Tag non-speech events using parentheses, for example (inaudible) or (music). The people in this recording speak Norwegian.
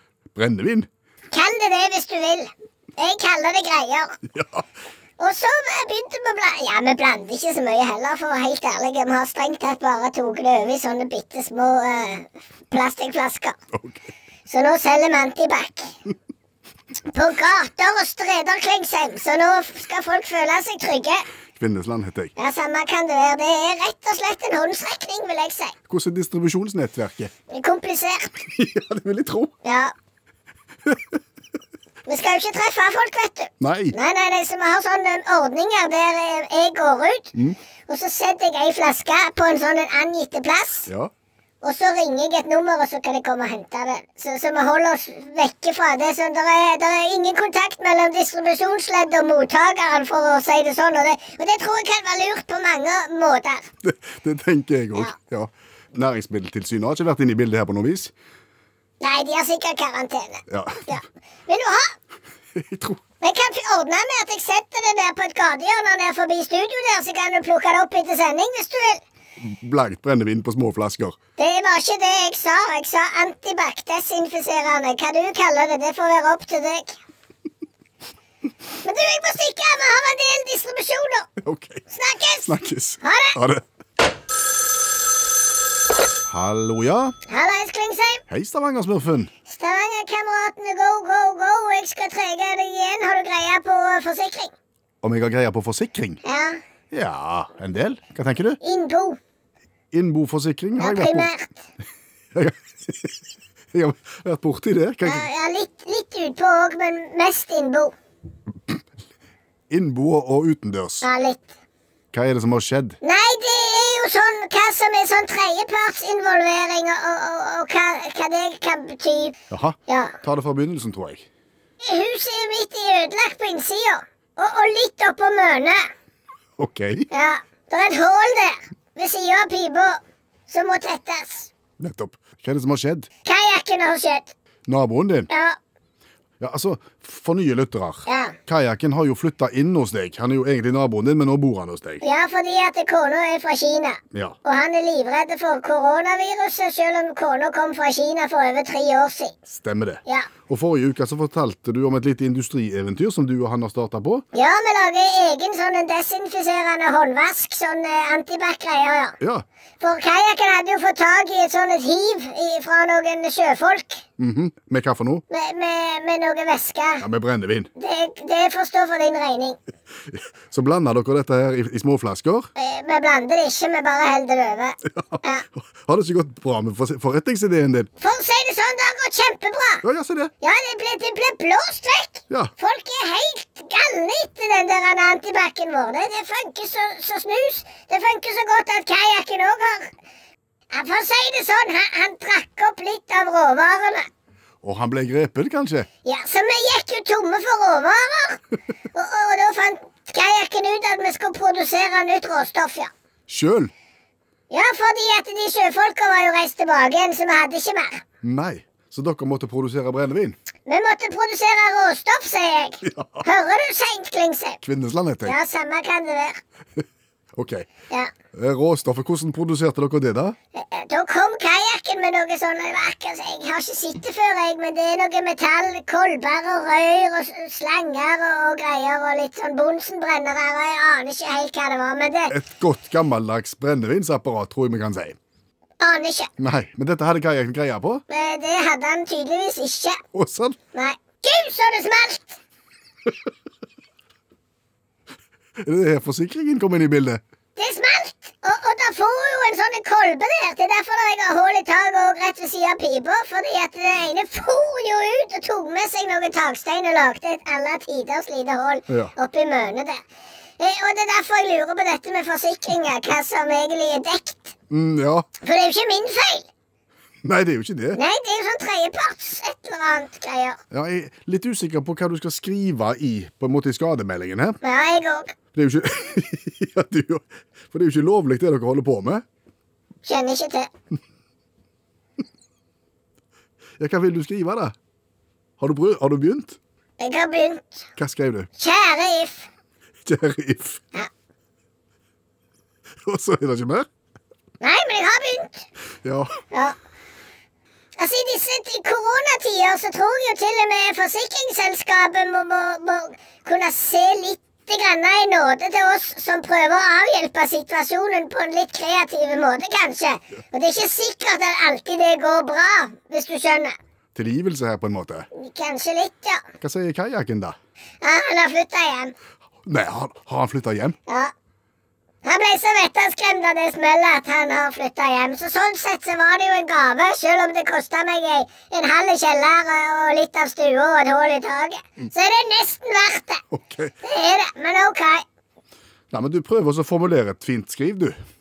Brennevin? (laughs) Kall det det hvis du vil. Jeg kaller det greier. Ja. Og så begynte vi å blande Ja, vi blander ikke så mye heller, for å være helt ærlig. Vi har strengt tatt bare tatt det over i sånne bitte små eh, plastikkflasker. Ok. Så nå selger vi Antibac. På gater og streder Klingsheim, så nå f- skal folk føle seg trygge. Kvinnesland heter jeg. Ja, Samme kan det være. Det er rett og slett en håndsrekning, vil jeg si. Hvordan er distribusjonsnettverket? (laughs) Komplisert. ja, det vil jeg tro. Ja. Vi skal jo ikke treffe folk, vet du. Nei. Nei, nei, nei, så vi har sånn sånne ordninger der eh, jeg går ut, og så setter jeg ei flaske på en sånn en angitte plass, Ja. (laughs) og så ringer jeg et nummer, og så kan jeg komme og hente det. Så, så vi holder oss vekke fra det. Så det er, der er ingen kontakt mellom distribusjonsleddet og mottakeren, for å si det sånn. Og det, og det tror jeg kan være lurt på mange måter. Det, det tenker jeg òg. Ja. Næringsmiddeltilsynet har ikke vært inne i bildet her på noe vis. Nei, de har sikkert karantene. Ja. Ja. Vil du ha? (laughs) Jeg tror Jeg kan fi- ordne med at jeg setter det der på et gatehjørne ned forbi studio der, så kan du plukke det opp etter sending hvis du vil. Blankt brennevin på små flasker. (laughs) Det var ikke det jeg sa. Jeg sa antibac-desinfiserende. Hva du kaller det, det får være opp til deg. Men du, jeg må stikke. Vi har en del distribusjoner. OK. Snakkes! Snakkes. Ha det. Ha det. Hallo, ja. Hallais, Klingsheim. Hei, Stavanger-smurfen. Stavanger-kameratene, go, go, go. Jeg skal trege deg igjen. Har du greie på eh, forsikring? Om jeg har greie på forsikring? Ja. Ja, en del. Hva tenker du? Innbo. Innboforsikring Ja, har jeg vært på. primært. Jeg har, (laughs) jeg har vært borti det. Hva- Ja, ja, Eh, litt, litt utpå òg, men mest innbo. Innbo og utendørs. Ja, litt. Hva er det som har skjedd? Nei, det er jo sånn hva som er sånn tredjepartsinvolvering, og, og, og, og hva, hva det kan bety. Jaha. Ja. Ta det fra begynnelsen, tror jeg. Huset mitt er ødelagt på innsida, og, og litt oppå mønet. OK. (laughs) Ja. Det er et hull der ved sida av pipa som må tettes. Nettopp. Hva er det som har skjedd? Kajakken har skjedd. Naboen din? Ja. Ja, altså, For nye lyttere. Ja. Kajakken har jo flytta inn hos deg. Han er jo egentlig naboen din, men nå bor han hos deg. ja, fordi at kona er fra Kina. Ja. Og han er livredd for koronaviruset, selv om kona kom fra Kina for over tre år siden. Stemmer det. Ja. Og Forrige uke så fortalte du om et lite industrieventyr som du og han har starta på. Ja, vi lager egen sånn en desinfiserende håndvask, sånn eh, antibac-greier, ja. Ja. For kajakken hadde jo fått tak i et sånn et hiv i, fra noen sjøfolk mhm. Med hva for noe? med, med, med noe væske. Ja, Med brennevin. Det, det får stå for din regning. Så blanda dere dette her i, i småflasker. Eh, Vi blander det ikke, vi bare heller det over. Ja. Har det ikke gått bra med for- forretningsideen din? For å si det sånn, det har gått kjempebra. Ja, ja, se det. Ja, det ble, det ble blåst vekk. Ja. Folk er helt galne etter den der antibac-en vår. Det, det funker så, så snus. Det funker så godt at kajakken òg har Ja, For å si det sånn, han, han drakk opp litt av råvarene. Og han ble grepet, kanskje? Ja, så vi gikk jo tomme for råvarer. Og, og, og da fant kajakken ut at vi skulle produsere nytt råstoff, ja. Sjøl? Ja, fordi at de sjøfolka var jo reist tilbake igjen, så vi hadde ikke mer. Nei. Så dere måtte produsere brennevin? (laughs) Vi måtte produsere råstoff, sier jeg. Ja. Hører du seint, Klingse? Kvinnesland, heter jeg. Ja, samme kan det være. Ok. Ja. Eh, Råstoffet, hvordan produserte dere det, da? Eh, Da kom kajakken med noe sånn og det var akkurat så- Jeg har ikke sett det før, jeg, men det er noe metall, kolber og rør og s- slanger og, og greier og litt sånn Bonsenbrennere og jeg aner ikke helt hva det var, men det Et godt gammeldags brennevinsapparat, tror jeg vi kan si. aner ikke. Nei, men dette hadde kajakken greie på? Men det hadde han tydeligvis ikke. Å, sann. Nei. Gud, så det smalt! Er det her forsikringen kom inn i bildet? Det smalt! Og, og da får hun jo en sånn kolbe der. Det er derfor jeg har hull i taket og rett ved siden av pipa. Fordi at det ene for jo ut og tok med seg noen takstein og lagde et alle tiders lite hull Ja. oppi mønet der. Eh, og det er derfor jeg lurer på dette med forsikringer, hva som egentlig er dekt. Mm, ja. For det er jo ikke min feil. Nei, det er jo ikke det. Nei, det er jo sånn tredjeparts et eller annet greier. Ja, jeg er litt usikker på hva du skal skrive i på en måte i skademeldingen her. Ja, jeg òg. Det er jo ikke (laughs) ja, det er jo, For det er jo ikke lovlig, det dere holder på med. Kjenner ikke til. Ja, Hva vil du skrive, da? Har du, bru- har du begynt? Jeg har begynt. Hva skrev du? (laughs) Kjære If. Kjære If. Ja. (laughs) Og så er det ikke mer? Nei, men jeg har begynt. Ja. Ja. Altså, I disse t- koronatider så tror jeg jo til og med forsikringsselskapet må, må, må kunne se litt grann i nåde til oss som prøver å avhjelpe situasjonen på en litt kreativ måte, kanskje. Og det er ikke sikkert at alltid det går bra, hvis du skjønner. Tilgivelse her, på en måte. Kanskje litt, ja. Hva sier kajakken, da? ja han har flytta hjem. Nei, har, har han flytta hjem? (laughs) Ja. Han ble så vettaskremt av det smellet at han har flytta hjem. Så sånn sett så var det jo en gave, sjøl om det kosta meg ei, en halv kjeller og litt av stua og et hull i taket. Så er det nesten verdt det. OK. Det er det. Men OK. Nei, men Du prøver også å formulere et fint skriv, du.